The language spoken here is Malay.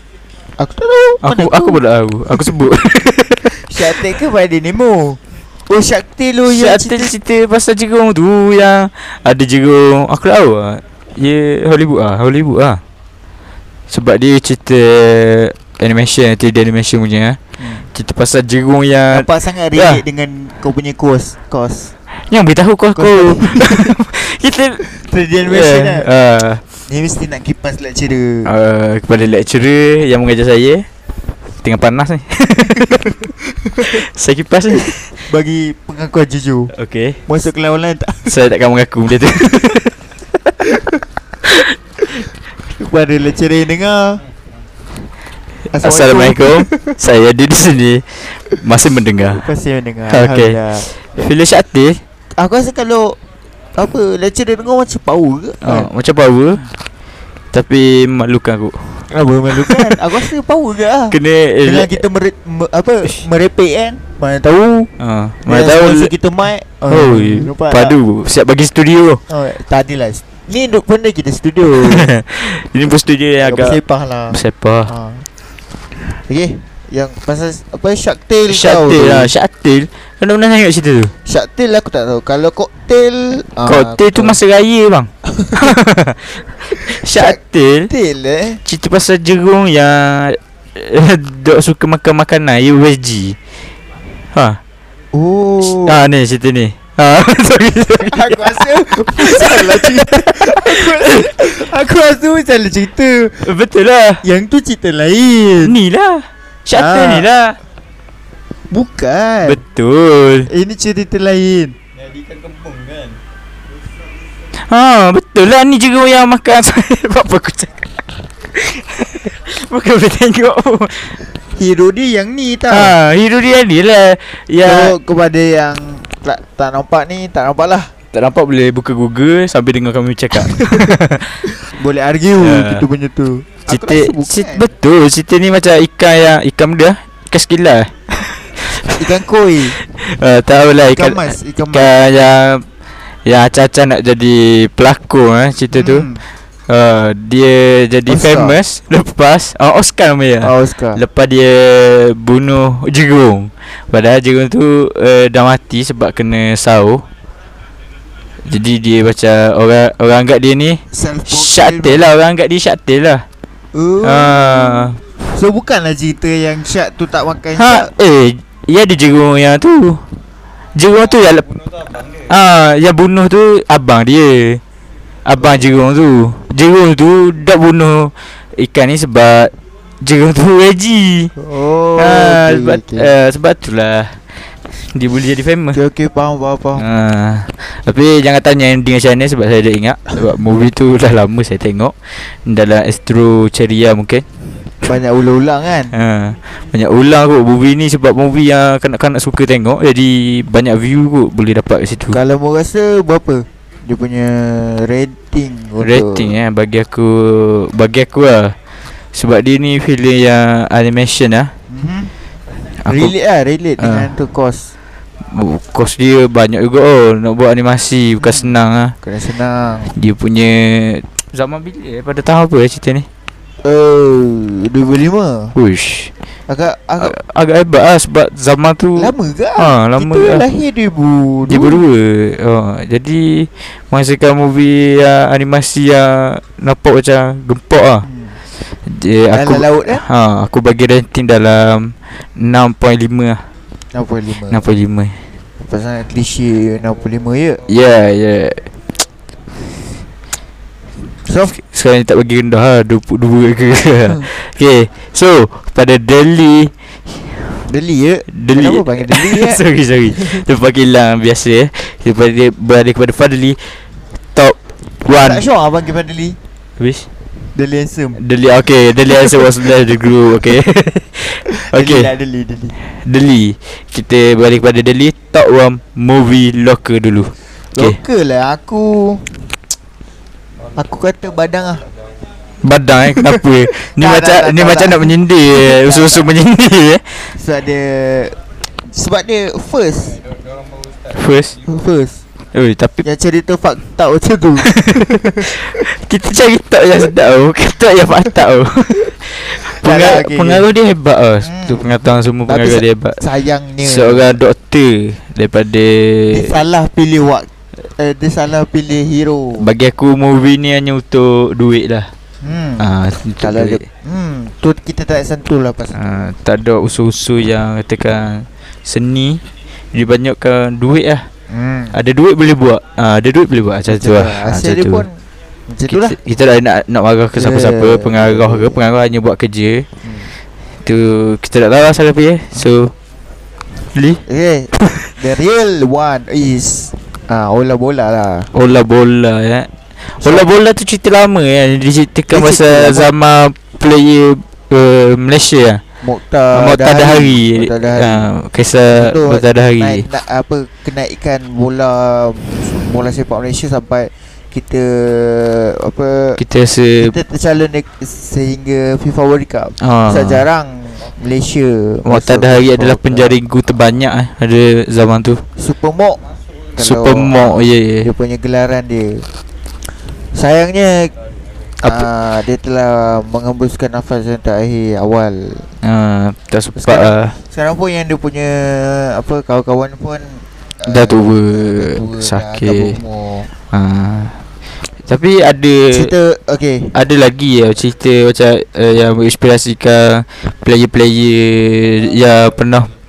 Aku tak tahu. Aku aku pun tak tahu Aku sebut Shark Tank ke Finding Nemo? Oh Shark Tank lu yang Shark Tale cerita pasal jerung tu Yang Ada jerung Aku tak tahu lah Ya Hollywood lah Hollywood lah Sebab dia cerita Animation 3D animation punya eh. Hmm. Cerita pasal jerung yang Nampak sangat Ya. relate dengan kau punya course Course Yang beritahu kau aku Kita 3D animation yeah, lah uh, Ni mesti nak kipas lecturer uh, Kepada lecturer Yang mengajar saya Tengah panas ni Saya kipas ni Bagi pengakuan jujur Okay Masuk kelas online tak Saya takkan mengaku benda tu Kepada lecturer yang dengar Assalamualaikum. Saya ada di sini masih mendengar. Pasti yang dengar Okey. Alhamdulillah. Filem Syakti Aku rasa kalau Apa Lecturer dengar macam power ke Kan? oh, macam power tapi malukan aku. Apa malu kan Aku rasa power ke lah Kena Bila kita mere, me, apa merepek kan Mana tahu Ha, Mana mana tahu tahu kita mic Oh, nampak tak? padu siap bagi studio. Oh, tak adalah Ni duk benda kita studio Ini pun studio yang Agak agak bersepah lah sepah. ha. Okay Yang pasal Apa Shark Tale kau Syakti tu. lah, Syakti. Kau dah pernah tengok cerita tu? Shark Tale aku tak tahu Kalau cocktail ah, Koktel tu aku- masa raya bang. Syakti Cocktail eh cerita pasal jerung yang eh, dok suka makan makanan yang veggie. Ha. Oh Ah ni cerita ni. Ah sorry. Aku rasa Salah cerita Aku rasa, aku rasa salah cerita Betul lah. Yang tu cerita lain Ni lah. Shutter Ah. ni lah. Bukan Betul. Ini cerita lain Ha betul lah ni juga yang makan apa aku cakap. Bukan boleh tengok Hero dia yang ni tau Ah. Ha Hero dia ni lah So Ya kepada yang tak, tak nampak ni Tak nampak lah Tak nampak boleh buka Google sambil dengar kami cakap. Boleh argue Ya. Kita punya tu Aku Cerita rasa bukan. eh. cit- betul, cerita ni macam ikan yang ikan dia, ikan sekilas. eh. Ikan koi Uh, tahu lah Ikan ikan mas Ikan mas ikan yang yang acah-acah nak jadi pelakon eh cerita tu. Hmm. Uh, dia jadi Oscar. famous lepas uh, Oscar nama dia. Oh Oscar Lepas dia bunuh jerung Padahal jerung tu uh, dah mati sebab kena saur Jadi dia macam orang orang anggap dia ni Self Syaktil lah orang anggap dia syaktil lah oh. uh, So bukanlah cerita yang Syak tu tak makan ha, syak Eh ya ada jerung yang tu Jerung tu yang lep- Ah, yang bunuh tu abang dia Abang jerung tu Jerung tu dah bunuh ikan ni sebab Jerung tu veggie Oh Ah, sebab okay, okay. uh, sebab itulah dia boleh jadi famous. okay, okay faham faham faham Ah, tapi jangan tanya ending macam mana sebab saya dah ingat sebab movie tu dah lama saya tengok dalam Astro Ceria mungkin. Banyak ulang-ulang kan Ha, banyak ulang kot movie ni sebab movie yang kanak-kanak suka tengok jadi banyak view kot boleh dapat kat situ. Kalau mu rasa berapa Dia punya rating untuk Rating eh bagi aku bagi aku lah. Sebab dia ni filem yang animation lah. mm-hmm. Aku Relate lah relate Ah. dengan tu kos kos dia banyak juga oh nak buat animasi bukan senang ah. Kena senang Dia punya Zaman bila eh? Pada tahun apa eh cerita ni Oh 2005 Uish Agak agak Ag- Agak hebat lah sebab zaman tu lama ke Ha, lama Kita ke? lahir 2000 Dia berdua oh, Jadi Menghasilkan movie yang Animasi yang Nampak macam Gempok lah Hmm. Dia, aku Dalam laut, eh? ha, Aku bagi rating dalam 6.5 lah 65 6.5 Pasal klise 65 ya Yeah yeah So Sekarang ni tak bagi rendah lah 22 ke Hmm. Okay So Pada Delhi Deli ya Deli Kenapa panggil deli ya sorry sorry Dia panggilan biasa eh Daripada dia berada kepada Fadli Top Tak 1 syok abang panggil Deli Habis Deli handsome Deli okay Deli Azhar was left the group Okay Deli lah Okay Deli Deli Deli Kita berada kepada Deli Top 1 movie locker dulu Okay Lokal lah aku Aku kata badang lah Badang eh kenapa Ni Tak, macam tak, tak, Ni tak, macam tak. nak menyindir eh. Tak, Usul-usul menyindir eh Sebab dia Sebab dia first First First Oi, tapi Yang cerita fakta macam tu Kita cari tak yang sedap tau Tak yang patah tau Tak, Pengar- tak, okay, Pengaruh dia hebat tau Hmm. Tu pengetahuan semua Tapi pengaruh sa- dia hebat Sayangnya Seorang doktor Daripada Dia salah pilih wak eh, Dia salah pilih hero Bagi aku movie ni hanya untuk duit lah hmm. ha, untuk Kalau dia duit. hmm, tu kita tak sentuh lah pasal Ha, Tak ada usul-usul yang katakan Seni Dibanyakkan duit lah hmm. Ada duit boleh buat ha, Ada duit boleh buat Macam tu lah ha, Hasil macam dia tu. pun Macam tu kita, lah kita dah nak, nak marah ke siapa-siapa Yeah. Pengarah ke Pengarah hanya buat kerja hmm. Tu Kita tak tahu lah siapa ya So Li Okay Eh, The real one is ah, Ola bola lah Ola bola ya. Ola bola tu cerita lama ya. Diceritakan Dia masa cerita lama. zaman player uh, Malaysia ya. Mokhtar Uh, Mokhtar Dahari. Mokhtar Dahari Ha, kisah Ah, Betul. Mokhtar Dahari. naik, naik, apa kenaikan bola bola sepak Malaysia sampai kita apa Kita rasa kita tercalon dek- sehingga FIFA World Cup. ha, Sangat jarang Malaysia. Mokhtar masuk Dahari FIFA adalah World Cup. penjaring gua terbanyak eh, ada zaman tu. Super Mok. Kalau Super Mok ya. Yeah, Dia punya gelaran dia. Sayangnya Apa? ah, dia telah menghembuskan nafas yang terakhir awal. Ha, tak sempat Sekarang- ah. Sekarang pun yang dia punya apa kawan-kawan pun ah, Dah tua, dah tua, dah sakit. agak berumur. Ha. Tapi ada Cerita okay Eh, ada lagi ya cerita macam uh, yang menginspirasikan player-player yang pernah